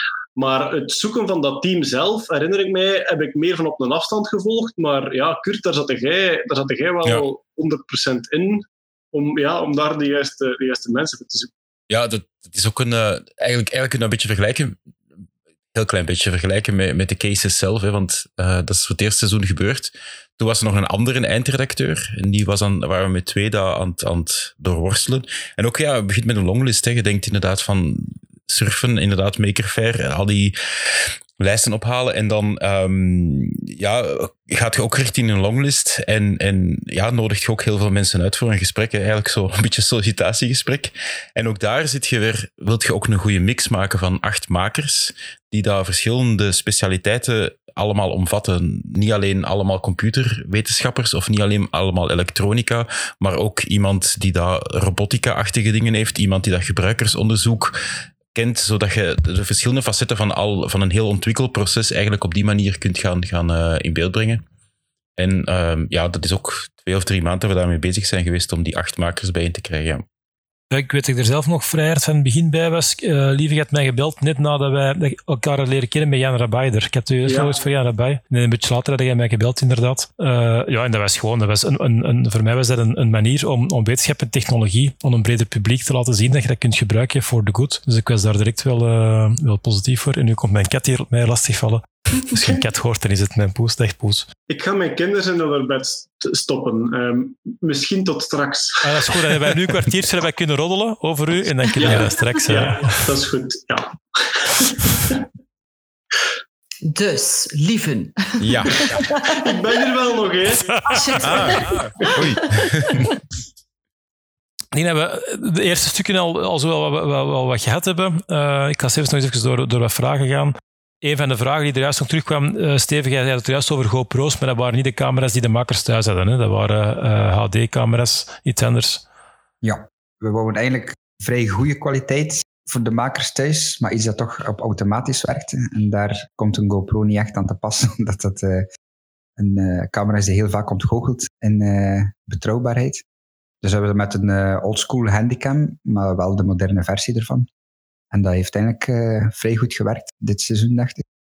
Maar het zoeken van dat team zelf, herinner ik mij, heb ik meer van op een afstand gevolgd. Maar ja, Kurt, daar zat jij, daar zat jij wel 100% in. Om, ja, om daar de juiste, de juiste mensen voor te zoeken. Ja, dat, dat is ook een. uh, eigenlijk, eigenlijk een beetje vergelijken. Heel klein beetje vergelijken met, met de cases zelf. Hè, want uh, dat is voor het eerste seizoen gebeurd. Toen was er nog een andere eindredacteur. En die was dan, waren we met twee daar aan, aan het doorworstelen. En ook, ja, het begint met een longlist. Je denkt inderdaad van surfen, inderdaad, Maker Fair, al die lijsten ophalen en dan um, ja, gaat je ook richting een longlist en, en ja, nodigt je ook heel veel mensen uit voor een gesprek. Hè? Eigenlijk zo een beetje sollicitatiegesprek. En ook daar zit je weer, wilt je ook een goede mix maken van acht makers die daar verschillende specialiteiten allemaal omvatten. Niet alleen allemaal computerwetenschappers of niet alleen allemaal elektronica, maar ook iemand die daar robotica-achtige dingen heeft, iemand die dat gebruikersonderzoek kent, zodat je de verschillende facetten van, al, van een heel ontwikkelproces eigenlijk op die manier kunt gaan, gaan uh, in beeld brengen. En um, ja, dat is ook twee of drie maanden dat we daarmee bezig zijn geweest om die acht makers bijeen te krijgen. Ik weet dat ik er zelf nog vrij hard van het begin bij was. Uh, Lieve had mij gebeld net nadat wij elkaar leren kennen met Jan Rabaider. Ik had u eerst ja. voor Jan Rabai. En een beetje later had jij mij gebeld, inderdaad. Uh, ja, en dat was gewoon, dat was een, een, een, voor mij was dat een, een manier om, om wetenschap en technologie aan een breder publiek te laten zien dat je dat kunt gebruiken voor de goed. Dus ik was daar direct wel, uh, wel positief voor. En nu komt mijn kat hier op mij lastigvallen. Als je een kat hoort, dan is het mijn poes. Echt poes. Ik ga mijn kinderen in bed stoppen. Um, misschien tot straks. Ah, dat is goed. Dan hebben wij nu een kwartiertje wij kunnen roddelen over u en dan kunnen ja. we straks... Uh... Ja, dat is goed. Ja. Dus, lieven. Ja. Ik ben er wel nog, hè. Shit. Ah, oei. Ik denk dat we de eerste stukken al, al zo wel, wel, wel- wel wat gehad hebben. Eh, ik ga zelfs nog eens even door, door wat vragen gaan. Een van de vragen die er juist nog terugkwam, eh Steven, jij had het juist over GoPro's, maar dat waren niet de camera's die de makers thuis hadden. Hè? Dat waren eh, HD-camera's, iets anders. Ja, we wouden eigenlijk vrij goede kwaliteit voor de makers thuis, maar iets dat toch op automatisch werkt. En daar komt een GoPro niet echt aan te passen, omdat dat eh, een eh, camera is die heel vaak ontgoochelt in eh, betrouwbaarheid. Dus we hebben we met een eh, oldschool handycam, maar wel de moderne versie ervan. En dat heeft eigenlijk eh, vrij goed gewerkt dit seizoen, dacht ik.